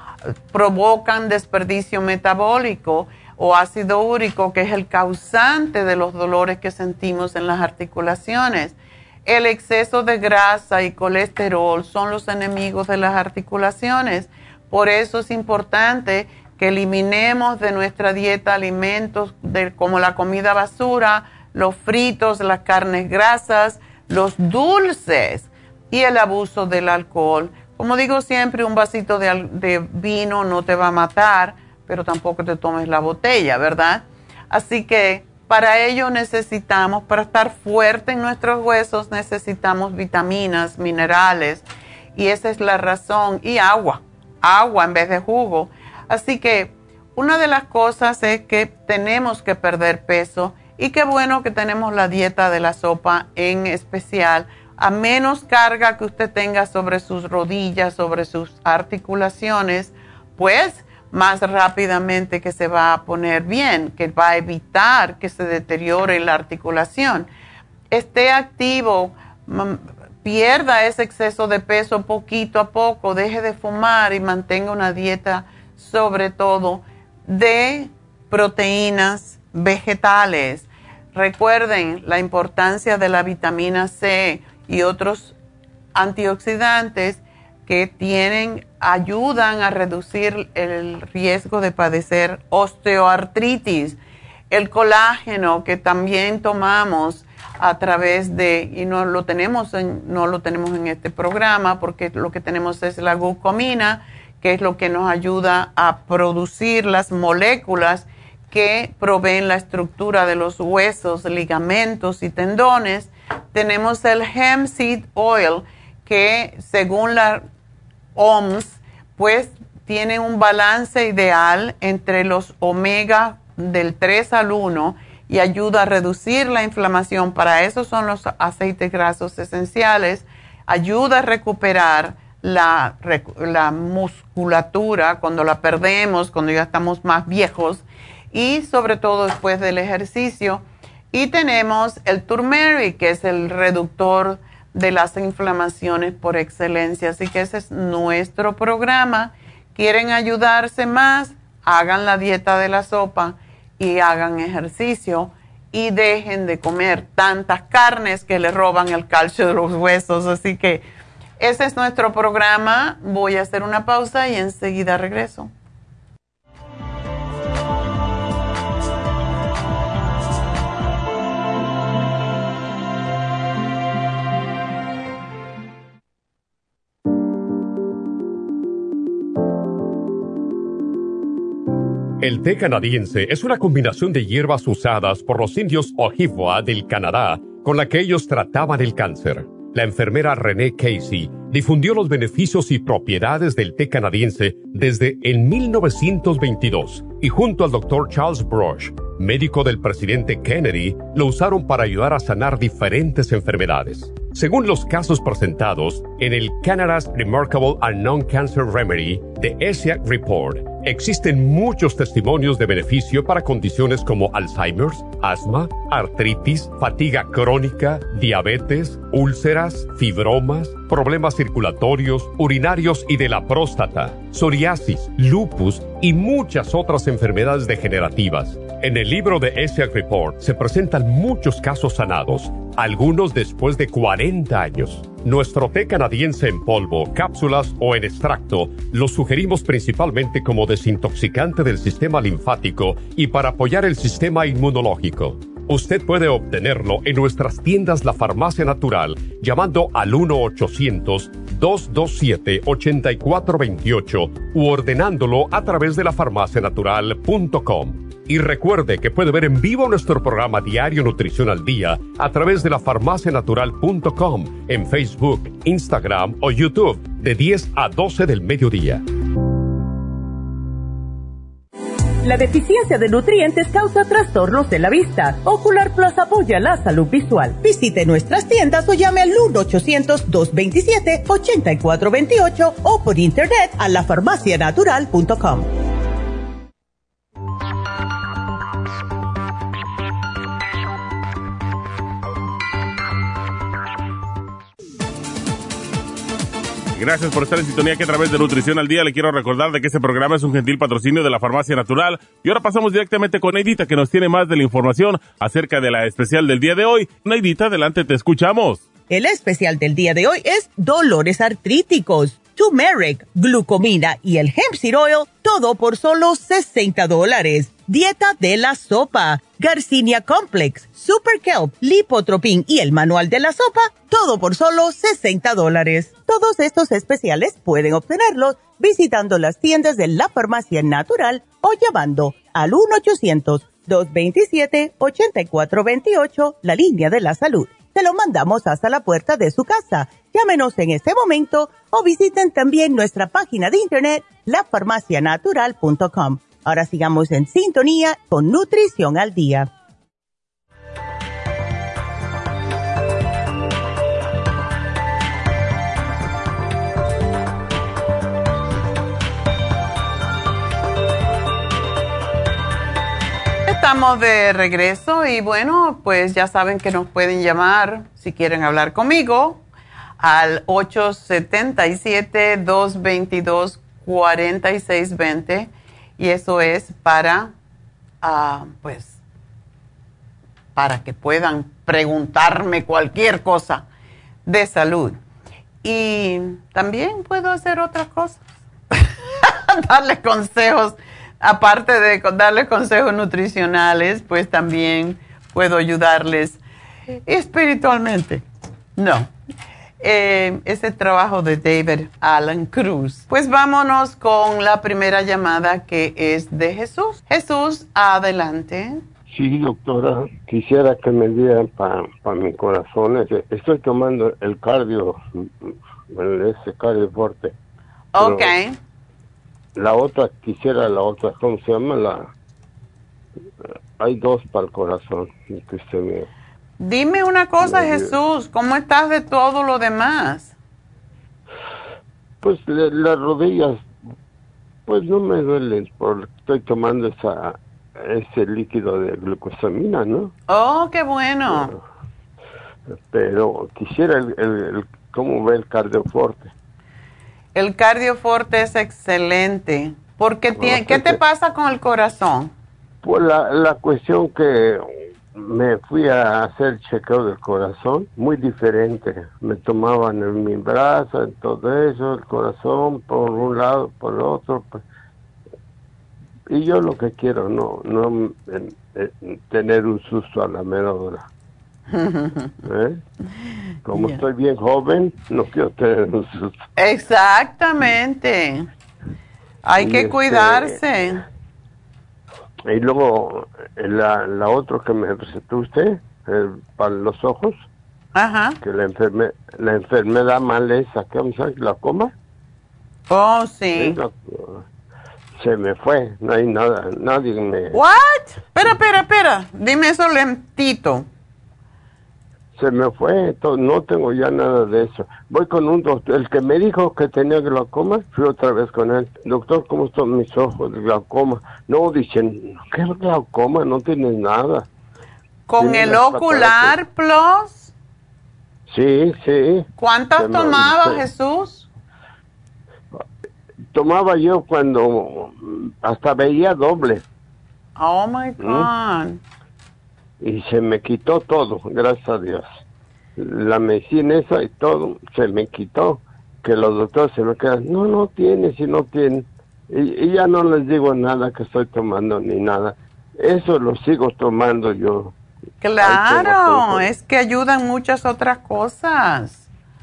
provocan desperdicio metabólico o ácido úrico, que es el causante de los dolores que sentimos en las articulaciones. El exceso de grasa y colesterol son los enemigos de las articulaciones. Por eso es importante que eliminemos de nuestra dieta alimentos como la comida basura, los fritos, las carnes grasas, los dulces y el abuso del alcohol. Como digo siempre, un vasito de, vino no te va a matar, pero tampoco te tomes la botella, ¿verdad? Así que para ello necesitamos, para estar fuerte en nuestros huesos, necesitamos vitaminas, minerales, y esa es la razón, y agua, agua en vez de jugo. Así que una de las cosas es que tenemos que perder peso y qué bueno que tenemos la dieta de la sopa en especial. A menos carga que usted tenga sobre sus rodillas, sobre sus articulaciones, pues más rápidamente que se va a poner bien, que va a evitar que se deteriore la articulación. Esté activo, pierda ese exceso de peso poquito a poco, deje de fumar y mantenga una dieta sobre todo de proteínas vegetales. Recuerden la importancia de la vitamina C y otros antioxidantes que tienen, ayudan a reducir el riesgo de padecer osteoartritis, el colágeno que también tomamos a través de, y no lo tenemos en, no lo tenemos en este programa porque lo que tenemos es la glucomina, que es lo que nos ayuda a producir las moléculas que proveen la estructura de los huesos, ligamentos y tendones. Tenemos el hemp seed oil, que según la OMS, pues tiene un balance ideal entre los omega del 3 al 1 y ayuda a reducir la inflamación. Para eso son los aceites grasos esenciales. Ayuda a recuperar la, la musculatura cuando la perdemos, cuando ya estamos más viejos y sobre todo después del ejercicio. Y tenemos el turmeric, que es el reductor de las inflamaciones por excelencia. Así que ese es nuestro programa. ¿Quieren ayudarse más? Hagan la dieta de la sopa y hagan ejercicio y dejen de comer tantas carnes que le roban el calcio de los huesos. Así que ese es nuestro programa. Voy a hacer una pausa y enseguida regreso. El té canadiense es una combinación de hierbas usadas por los indios Ojibwa del Canadá con la que ellos trataban el cáncer. La enfermera Renee Casey difundió los beneficios y propiedades del té canadiense desde el 1922 y junto al doctor Charles Brush, médico del presidente Kennedy, lo usaron para ayudar a sanar diferentes enfermedades. Según los casos presentados en el Canada's Remarkable and Non-Cancer Remedy de ESIAC Report, existen muchos testimonios de beneficio para condiciones como Alzheimer's, asma, artritis, fatiga crónica, diabetes, úlceras, fibromas, problemas circulatorios, urinarios y de la próstata, psoriasis, lupus y muchas otras enfermedades degenerativas. En el libro de ESIAC Report se presentan muchos casos sanados, algunos después de 40 años. Nuestro té canadiense en polvo, cápsulas o en extracto lo sugerimos principalmente como desintoxicante del sistema linfático y para apoyar el sistema inmunológico. Usted puede obtenerlo en nuestras tiendas La Farmacia Natural llamando al 1-800-227-8428 u ordenándolo a través de lafarmacianatural.com. Y recuerde que puede ver en vivo nuestro programa Diario Nutrición al Día a través de la farmacianatural.com en Facebook, Instagram o YouTube de 10 a 12 del mediodía. La deficiencia de nutrientes causa trastornos de la vista. Ocular Plus apoya la salud visual. Visite nuestras tiendas o llame al 1-800-227-8428 o por internet a lafarmacianatural.com. Gracias por estar en sintonía que a través de Nutrición al Día le quiero recordar de que este programa es un gentil patrocinio de la Farmacia Natural. Y ahora pasamos directamente con Neidita que nos tiene más de la información acerca de la especial del día de hoy. Neidita, adelante, te escuchamos. El especial del día de hoy es dolores artríticos, turmeric, glucomina y el hemp seed oil, todo por solo 60 dólares. Dieta de la sopa, Garcinia Complex, Super Kelp, Lipotropin y el manual de la sopa, todo por solo 60 dólares. Todos estos especiales pueden obtenerlos visitando las tiendas de la farmacia natural o llamando al 1-800-227-8428, la línea de la salud. Se lo mandamos hasta la puerta de su casa. Llámenos en este momento o visiten también nuestra página de internet, lafarmacianatural.com Ahora sigamos en sintonía con Nutrición al Día. Estamos de regreso y bueno, pues ya saben que nos pueden llamar si quieren hablar conmigo al 877-222-4620 y eso es para, ah, pues, para que puedan preguntarme cualquier cosa de salud. Y también puedo hacer otras cosas, darles consejos, aparte de darles consejos nutricionales, pues también puedo ayudarles espiritualmente. No, eh, ese trabajo de David Alan Cruz. Pues vámonos con la primera llamada que es de Jesús. Jesús, adelante. Sí, doctora, quisiera que me dieran para mi corazón. Estoy tomando el cardio, ese cardio fuerte. Ok. La otra, quisiera la otra, ¿cómo se llama? La, hay dos para el corazón. Que usted me, Dime una cosa, Jesús, ¿cómo estás de todo lo demás? Pues las rodillas, pues no me duelen porque estoy tomando esa ese líquido de glucosamina, ¿no? Oh, qué bueno. Pero, quisiera el, cómo ve el cardioforte. El cardioforte es excelente. Porque ¿Qué te pasa con el corazón? Pues la, la cuestión que me fui a hacer chequeo del corazón, muy diferente. Me tomaban en mi brazo, en todo eso, el corazón por un lado, por el otro. Pues. Y yo lo que quiero, no, no tener un susto a la mera hora. ¿Eh? Como estoy bien joven, no quiero tener un susto. Exactamente. Hay que este, cuidarse. Y luego la, la otra que me recetó usted, para los ojos, Ajá. que la, enferme, la enfermedad mal esa, ¿qué vamos a ¿La coma? Oh, sí. se me fue, no hay nada, nadie me... ¿What? Espera, espera, espera, dime eso lentito se me fue, no tengo ya nada de eso. Voy con un doctor, el que me dijo que tenía glaucoma, fui otra vez con él. Doctor, ¿cómo están mis ojos de glaucoma? No, dicen, ¿qué glaucoma? No tienes nada. ¿Con el ocular plus? Sí, sí. ¿Cuántas tomaba Jesús? Tomaba yo cuando hasta veía doble. Oh my ¿Mm? Y se me quitó todo, gracias a Dios. La medicina esa y todo se me quitó, que los doctores se me quedan, no, no tiene, si no tiene. Y, ya no les digo nada que estoy tomando ni nada. Eso lo sigo tomando yo. Claro, es que ayudan muchas otras cosas.